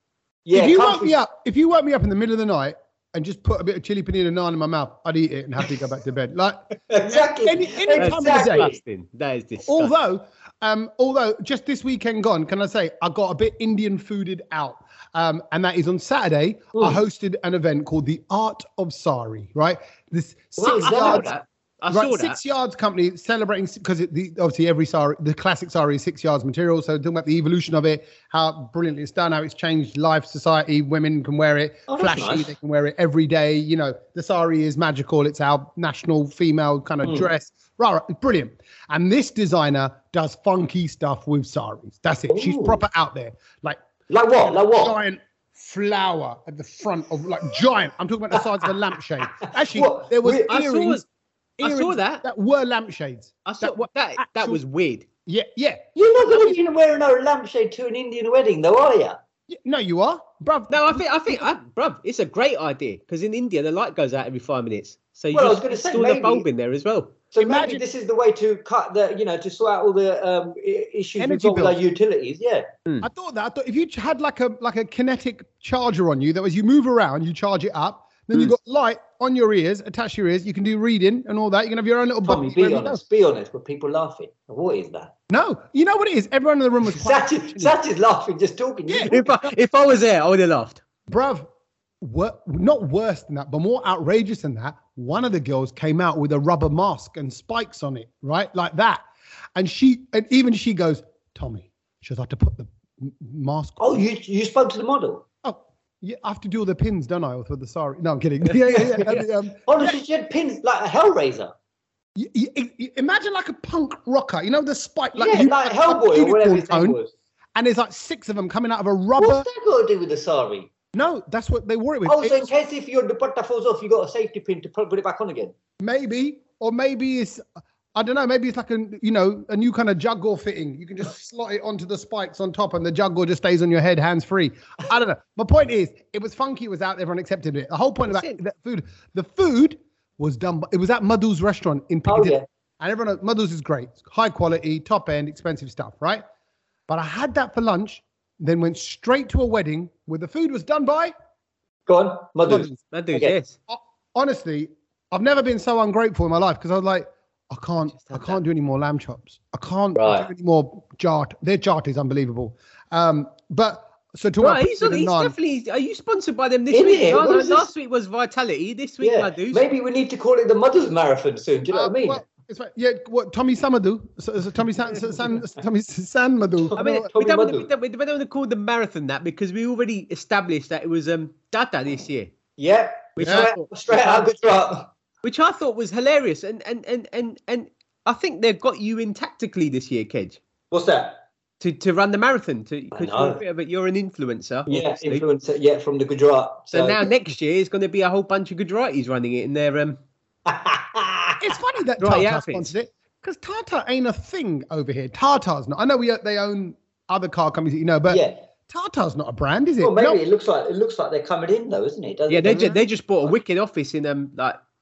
Yeah, if you woke comfy- me up, if you woke me up in the middle of the night and just put a bit of chili panini and naan in my mouth, I'd eat it and happily go back to bed. Like exactly. Any- any time of the exactly. day. disgusting. That is disgusting. although um although just this weekend gone can i say i got a bit indian fooded out um and that is on saturday i Mm. hosted an event called the art of sari right this Well, six I know yards that. I right, saw that. six yards company celebrating because the, obviously every sari, the classic sari is six yards material. So talking about the evolution of it, how brilliantly it's done, how it's changed life, society. Women can wear it, Oh, that's flashy. nice. They can wear it every day. You know, the sari is magical. It's our national female kind of Mm. dress. Right, right, it's brilliant. And this designer does funky stuff with saris. That's it. She's Ooh. proper out there. Like Like what? Like what? giant flower at the front of like giant. I'm talking about the size of a lampshade. Actually, What? there was Wait, I saw, earrings I saw earrings that. that were lampshades. I saw that that. were That, actual- was weird. Yeah, yeah. You're not going to be wearing no lampshade to an Indian wedding, though, are you? Yeah, No, you are, bruv. No, I think I think, I, bruv, it's a great idea because in India the light goes out every five minutes, so you Well, I was just gonna say, store the maybe- bulb in there as well. So Imagine- maybe this is the way to cut the, you know, to sort out all the um, i- issues Energy we've got with bills. our utilities. Yeah. I thought that. I thought if you had like a like a kinetic charger on you, that was you move around, you charge it up. Then you Hmm. Mm. got light on your ears, attached to your ears. You can do reading and all that. You can have your own little Tommy, button. be wherever you honest. Be honest. Were people laughing? What is that? go. No, you know what it is. Everyone in the room was Satch quite is, Satch is laughing just talking. Yeah. If I, if I was there, I would have laughed. bruv, wor- not worse than that, but more outrageous than that. One of the girls came out with a rubber mask and spikes on it, right, like that, and she, and even she goes, Tommy, she'll have to put the m- mask. Oh, on. you you spoke to the model. Oh, yeah, I have to do all the pins, don't I? With the sorry, no, I'm kidding. Yeah, yeah, yeah. And, um, Honestly, she had pins like a Hellraiser. you- you- you- imagine like a punk rocker, you know, the spike, like, yeah, you- like a Hellboy or unicorn whatever his name cone, was. and there's like six of them coming out of a rubber. What's that got to do with the sari? No, that's what they wore it with. Oh, It so in was- case if your dupatta falls off, you got a safety pin to put put it back on again. Maybe, or maybe it's I don't know. Maybe it's like a you know a new kind of juggle fitting. You can just slot it onto the spikes on top, and the juggle just stays on your head, hands free. I don't know. My point is, it was funky. It was out. Everyone accepted it. The whole point about That's it. that food, the food was done. By, it was at Madhu's restaurant in Oh Piccadilly, yeah. and everyone Madhu's is great, It's high quality, top end, expensive stuff, right? But I had that for lunch, then went straight to a wedding where the food was done by Go on, Madhu. Madhu's. That dude, Okay. yes. honestly, I've never been so ungrateful in my life because I was like, I can't, Just I had can't do any more lamb chops. I can't Right. do any more jart. Their jart is unbelievable. Um, but so to Right, he's, on, he's none. definitely. Are you sponsored by them this Isn't week? it? Last- What is this? last week was Vitality. This week, Yeah. Madhu's. Maybe we need to call it the Mother's Marathon soon. Do you know Uh, what I mean? well, it's like- yeah, what Tommy Samadu, so, so Tommy San, so, San, Tommy San Madu. I mean, Tommy we don't, want to, Madhu. we, don't, we don't want to call the marathon that because we already established that it was um Dada this year, yeah. which Yeah. I Straight, thought, straight out of Gujarat. which I thought was hilarious, and and and and and I think they've got you in tactically this year, Kedge, What's that? to, to run the marathon. To because you're, know. a bit of a- you're an influencer, Yeah, obviously. influencer. Yeah, from the Gujarat. so now next year it's going to be a whole bunch of Gujaratis running it in their um. It's funny that Right, Tata yeah, I think. sponsored it because Tata ain't a thing over here. Tata's not. I know we they own other car companies that you know, but yeah. Tata's not a brand, is it? Well, maybe No. it looks like it looks like they're coming in though, isn't it? Doesn't Yeah, it? they just, they just bought a wicked office in um like